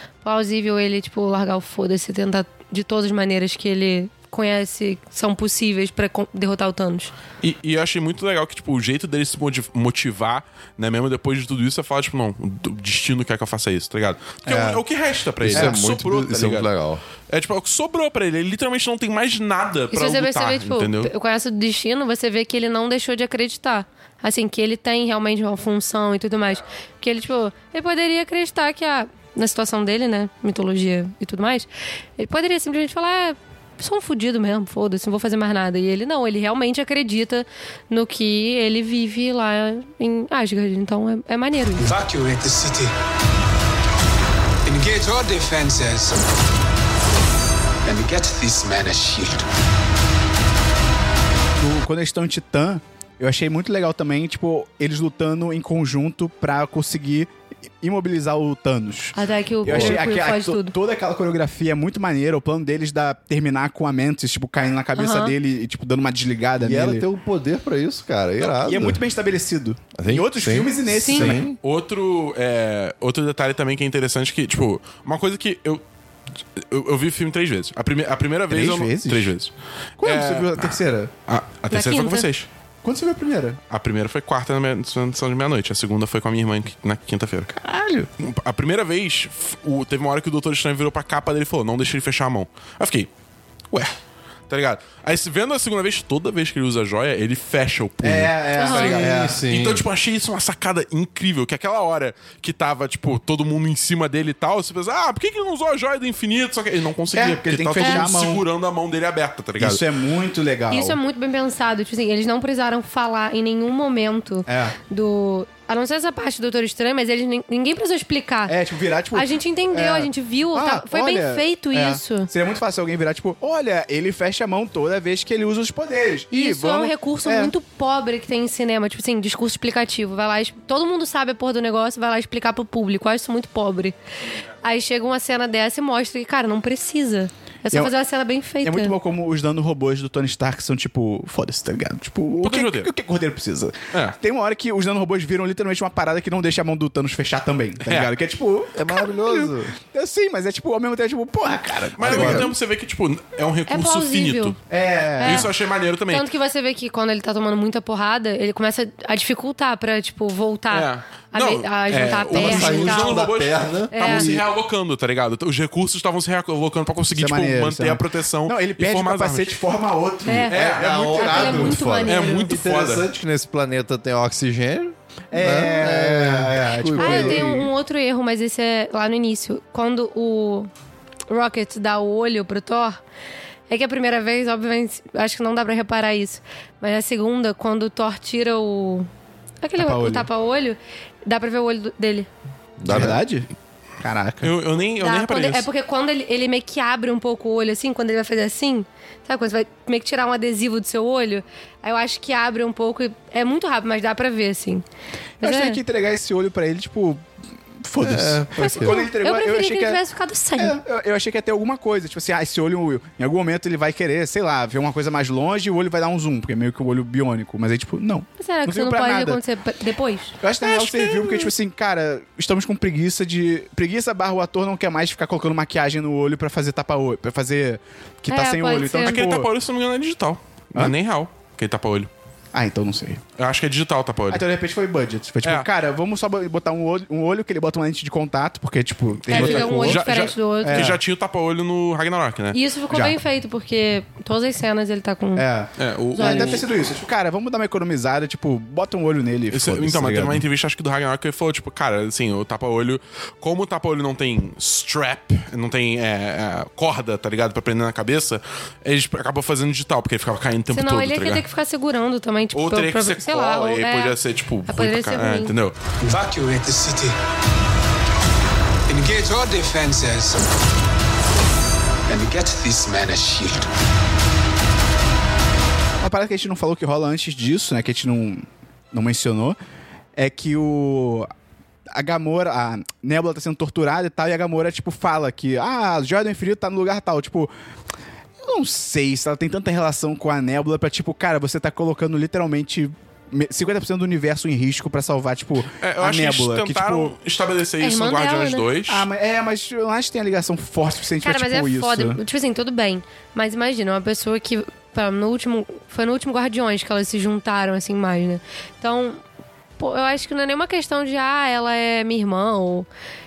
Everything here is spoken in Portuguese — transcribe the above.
plausível ele, tipo, largar o foda-se e tentar de todas as maneiras que ele conhece são possíveis pra con- derrotar o Thanos. E, e eu achei muito legal que, tipo, o jeito dele se modi- motivar, né, mesmo depois de tudo isso, é falar, tipo, não, o destino quer que eu faça isso, tá ligado? Porque é, o, é o que resta pra ele. Isso é, é, o que muito, sobrou, tá isso é muito ligado? legal. É tipo, é o que sobrou pra ele. Ele literalmente não tem mais nada E pra se você lutar, perceber, tipo, entendeu? eu conheço o destino, você vê que ele não deixou de acreditar. Assim, que ele tem realmente uma função e tudo mais. Porque ele, tipo, ele poderia acreditar que a. Na situação dele, né? Mitologia e tudo mais. Ele poderia simplesmente falar. "Ah, Sou um fudido mesmo, foda-se, não vou fazer mais nada. E ele não, ele realmente acredita no que ele vive lá em Asgard. Então é, é maneiro isso. Evacuate the city. Engage all defenses. And get this man a shield. No- quando eles estão em Titã, eu achei muito legal também, tipo, eles lutando em conjunto pra conseguir imobilizar o Thanos. Até que o Eu achei Cui aque- faz to- tudo. toda aquela coreografia é muito maneira. O plano deles da terminar com a Mantis, tipo, caindo na cabeça Aham. dele e, tipo, dando uma desligada E nele. ela um tem o poder pra isso, cara. É irado. E é muito bem estabelecido. Sim, em outros sim. filmes né? e nesse Sim. também. Outro, é, outro detalhe também que é interessante que, tipo, uma coisa que eu. Eu, eu vi o filme três vezes. A, prime, a primeira vez. Três eu não- vezes? Três vezes. Quando É, você viu a terceira? A, a terceira foi com quinta? vocês. Quando você viu a primeira? A primeira foi quarta na minha- na edição de meia-noite. A segunda foi com a minha irmã que- na quinta-feira. Caralho. A primeira vez, f- o- teve uma hora que o Doutor Estranho virou pra capa dele e falou: Não deixa ele fechar a mão. Aí eu fiquei, ué, tá ligado? Aí se vendo a segunda vez, toda vez que ele usa a joia, ele fecha o punho. É, é. Aham. É, sim. Então, tipo, achei isso uma sacada incrível. Que aquela hora que tava, tipo, todo mundo em cima dele e tal, você pensa, ah, por que, que ele não usou a joia do infinito? Só que ele não conseguia, É, porque porque ele ele tem tava que todo fechar mundo a mão. segurando a mão dele aberta, tá ligado? Isso é muito legal. Isso é muito bem pensado. Tipo assim, eles não precisaram falar em nenhum momento É. do. A não ser essa parte do Doutor Estranho, mas eles, nin- ninguém precisou explicar. É, tipo, virar, tipo... a gente entendeu, é. a gente viu. Ah, tá- Foi olha, bem feito é. isso. Seria muito fácil alguém virar, tipo, olha, ele fecha a mão toda vez que ele usa os poderes. Ih, Isso é vamos- um recurso É. muito pobre que tem em cinema. Tipo assim, discurso explicativo. Vai lá, es- todo mundo sabe a porra do negócio, vai lá explicar pro público. Eu acho isso muito pobre. Aí chega uma cena dessa e mostra que, cara, não precisa. É só É um- fazer uma cena bem feita. É muito bom como os danos robôs do Tony Stark são tipo, foda-se, tá ligado? Tipo, o Por que que, o roteiro? que, o que o roteiro precisa? É. Tem uma hora que os danos robôs viram literalmente uma parada que não deixa a mão do Thanos fechar também, tá É. ligado? Que é tipo. É maravilhoso. É sim, mas é tipo, ao mesmo tempo, tipo, porra, cara. Mas ao mesmo Agora- tempo você vê que, tipo, é um É recurso plausível. finito. É. Isso eu achei maneiro também. Tanto que você vê que quando ele tá tomando muita porrada, ele começa a dificultar pra, tipo, voltar É. a, Não, me- a é, juntar a o- perna saiu e os tal. É. de um danos da robôs perna. Estavam se realocando, tá ligado? Os recursos estavam se realocando pra Isso conseguir, é tipo, maneiro, isso é manter a maneiro. proteção. Não, ele e perde o formar as armas. capacete e forma outro. É. É, é Da muito hora. irado. Aquilo é muito foda. É maneiro. muito foda. Interessante que nesse planeta tem oxigênio. É, é, é, tipo, Ah, eu ele- tenho um outro erro, mas esse é lá no início. Quando o Rocket dá o olho pro Thor, é que a primeira vez, obviamente, acho que não dá pra reparar isso. Mas a segunda, quando o Thor tira o. Aquele Tapa-olho. o tapa-olho, dá pra ver o olho do- dele. Na É verdade? Caraca. Eu, eu nem, eu Dá, nem quando- reparei é nisso. porque quando ele, ele meio que abre um pouco o olho, assim, quando ele vai fazer assim, sabe? Quando você vai meio que tirar um adesivo do seu olho, aí eu acho que abre um pouco e é muito rápido, mas dá pra ver, assim. Eu Mas acho que é, tem que entregar esse olho pra ele, tipo. Foda-se. pode ser. Quando ele eu entregou, eu, preferia que achei ele que. era- tivesse ficado sem. É, eu, eu achei que ia ter alguma coisa. Tipo assim, ah, esse olho, em algum momento ele vai querer, sei lá, ver uma coisa mais longe e o olho vai dar um zoom, porque é meio que o olho biônico. Mas aí, tipo, não. Mas Será que não isso serviu não pra pode nada. acontecer p- depois? Eu acho que na real serviu, porque, tipo assim, cara, estamos com preguiça de. Preguiça barra o ator não quer mais ficar colocando maquiagem no olho pra fazer tapa-olho, pra fazer. que tá É, sem pode olho. Então, ser. Aquele tipo. tapa-olho, se não me engano, é digital. Não é Hã? nem real. Aquele tapa-olho. Ah, então não sei. Eu acho que é digital o tapa-olho. Ah, então, de repente, foi budget. Foi tipo, É. cara, vamos só botar um olho, um olho que ele bota uma lente de contato, porque, tipo, tem É, outra fica um cor. olho Já- diferente já- do outro. É. Que já tinha o tapa-olho no Ragnarok, né? E isso ficou Já. bem feito, porque todas as cenas ele tá com. É. É, o, Ah, o- deve ter sido isso. Tipo, cara, vamos dar uma economizada, tipo, bota um olho nele. Esse- foda-se, tá então, mas teve ligado? uma entrevista, acho que do Ragnarok, que ele falou, tipo, cara, assim, o tapa-olho... Como o tapa-olho não tem strap, não tem é, é, corda, tá ligado? Pra prender na cabeça, eles acabam tipo, fazendo digital, porque ele ficava caindo o tempo Senão todo, ele tá ia ligado? ter que ficar segurando também, também, tipo, Ou pro- teria que pro- ser sei cola, lá, ou- e aí é. podia ser, tipo, Aí ruim poderia pra ser caralho, ruim. entendeu? Evacuate the city. Engage all defenses. And get this man a shield. Uma parada que a gente não falou que rola antes disso, né? Que a gente não, não mencionou, é que o. A Gamora, a Nebula tá sendo torturada e tal, e a Gamora, tipo, fala que, ah, a Joia do Infinito tá no lugar tal. Tipo, eu não sei se ela tem tanta relação com a Nebula pra, tipo, cara, você tá colocando literalmente me- 50% do universo em risco pra salvar, tipo, É, eu a acho Nebula. que Que, eles tentaram tipo. estabelecer É isso no irmã dela, Guardiões né? 2. Ah, mas, é, mas eu não acho que tem a ligação forte o suficiente Cara, pra, mas tipo, é isso. foda. Tipo assim, tudo bem. Mas imagina, uma pessoa que. pá, No último, foi no último Guardiões que elas se juntaram, assim, mais, né? Então, pô, eu acho que não é nenhuma questão de, ah, ela é minha irmã, ou.